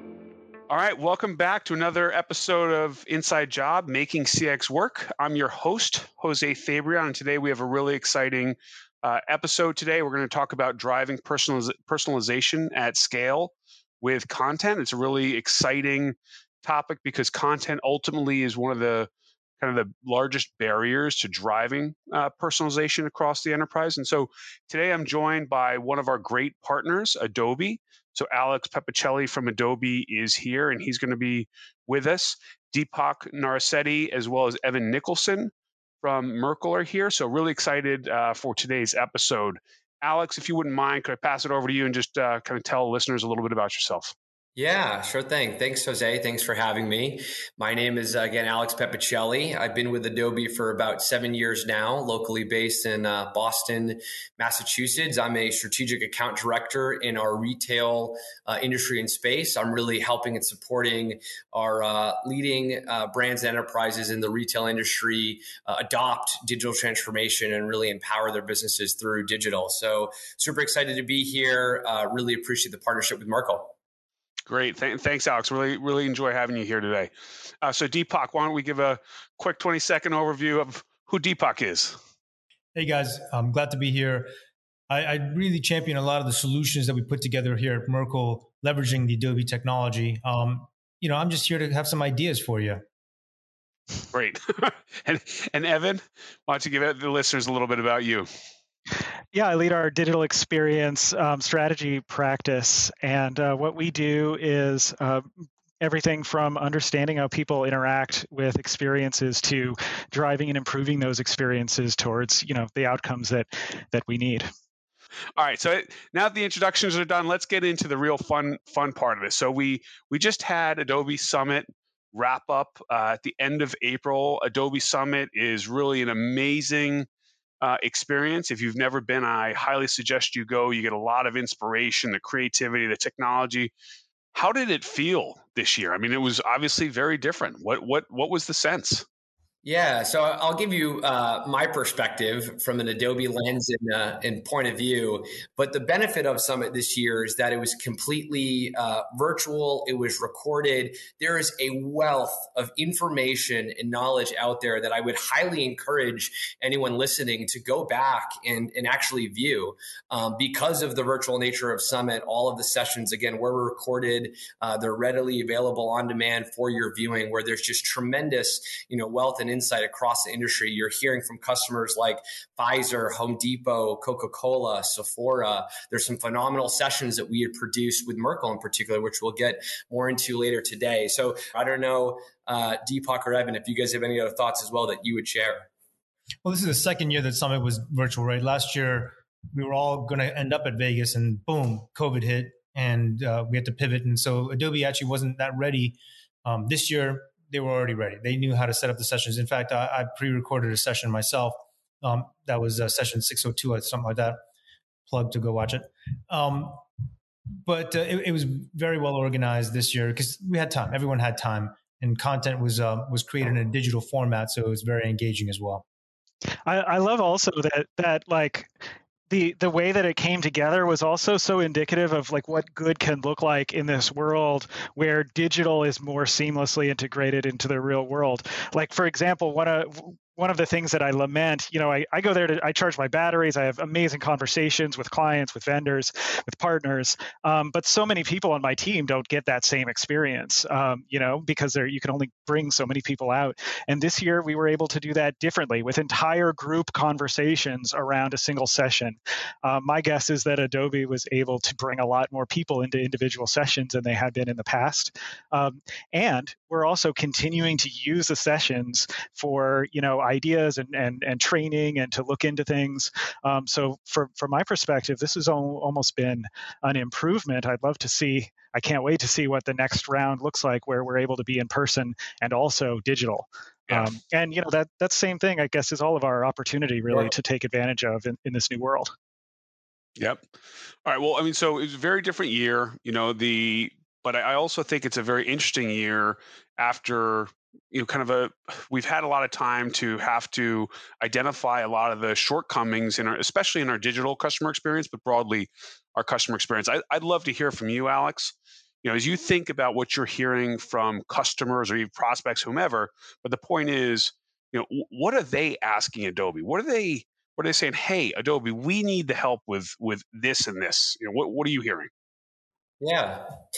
All right, welcome back to another episode of Inside Job Making CX Work. I'm your host, Jose Fabrian, and today we have a really exciting uh, episode. Today, we're going to talk about driving personaliz- personalization at scale with content. It's a really exciting topic because content ultimately is one of the kind of the largest barriers to driving uh, personalization across the enterprise. And so today I'm joined by one of our great partners, Adobe. So Alex Pepicelli from Adobe is here, and he's going to be with us. Deepak Narasetti, as well as Evan Nicholson from Merkle are here. So really excited uh, for today's episode. Alex, if you wouldn't mind, could I pass it over to you and just uh, kind of tell listeners a little bit about yourself? Yeah, sure thing. Thanks, Jose. Thanks for having me. My name is, uh, again, Alex Pepicelli. I've been with Adobe for about seven years now, locally based in uh, Boston, Massachusetts. I'm a strategic account director in our retail uh, industry and space. I'm really helping and supporting our uh, leading uh, brands and enterprises in the retail industry uh, adopt digital transformation and really empower their businesses through digital. So, super excited to be here. really appreciate the partnership with Merkle. Great. Th- thanks, Alex. Really, really enjoy having you here today. Uh, so, Deepak, why don't we give a quick 20 second overview of who Deepak is? Hey, guys. I'm glad to be here. I, I really champion a lot of the solutions that we put together here at Merkle, leveraging the Adobe technology. Um, you know, I'm just here to have some ideas for you. Great. and, and Evan, why don't you give the listeners a little bit about you? Yeah, I lead our digital experience um, strategy practice. And uh, what we do is uh, everything from understanding how people interact with experiences to driving and improving those experiences towards you know the outcomes that that we need. All right so now that the introductions are done let's get into the real fun fun part of this so we we just had adobe summit wrap up uh, at the end of april. Adobe summit is really an amazing uh, experience. If you've never been, I highly suggest you go. You get a lot of inspiration, the creativity, the technology. How did it feel this year? I mean, it was obviously very different. What what what was the sense? Yeah, so I'll give you uh, my perspective from an Adobe lens and, uh, point of view. But the benefit of Summit this year is that it was completely uh, virtual, it was recorded. There is a wealth of information and knowledge out there that I would highly encourage anyone listening to go back and, and actually view. Um, because of the virtual nature of Summit, all of the sessions, again, were recorded, uh, they're readily available on demand for your viewing, where there's just tremendous you know, wealth and insight across the industry. You're hearing from customers like Pfizer, Home Depot, Coca Cola, Sephora. There's some phenomenal sessions that we had produced with Merkle in particular, which we'll get more into later today. So I don't know, uh, Deepak or Evan, if you guys have any other thoughts as well that you would share. Well, this is the second year that Summit was virtual, right? Last year, we were all going to end up at Vegas, and boom, COVID hit, and uh, we had to pivot. And so Adobe actually wasn't that ready. Um, this year, they were already ready. They knew how to set up the sessions. In fact, I, I pre-recorded a session myself. Um, that was uh, session 602 or something like that. Plug to go watch it. Um, but uh, it, it, was very well organized this year because we had time. Everyone had time, and content was uh, was created in a digital format, so it was very engaging as well. I, I love also that that like the the way that it came together was also so indicative of like what good can look like in this world where digital is more seamlessly integrated into the real world. Like for example one of one of the things that I lament, you know, I, I go there to, I charge my batteries. I have amazing conversations with clients, with vendors, with partners. Um, but so many people on my team don't get that same experience, um, you know, because there you can only bring so many people out. And this year we were able to do that differently with entire group conversations around a single session. Uh, my guess is that Adobe was able to bring a lot more people into individual sessions than they had been in the past. Um, and we're also continuing to use the sessions for, you know, ideas and, and, and training and to look into things. Um, so, for, from my perspective, this has almost been an improvement. I'd love to see, I can't wait to see what the next round looks like where we're able to be in person and also digital. Yeah. Um, and you know that that same thing, I guess, is all of our opportunity really to take advantage of in, in this new world. Yep. All right. Well, I mean, so it's a very different year. You know, the but I also think it's a very interesting year after you know kind of a we've had a lot of time to have to identify a lot of the shortcomings in our especially in our digital customer experience but broadly our customer experience. I, i'd love to hear from you alex. You know as you think about what you're hearing from customers or even prospects whomever but the point is you know what are they asking adobe? What are they what are they saying hey adobe we need the help with with this and this. You know what, what are you hearing? Yeah.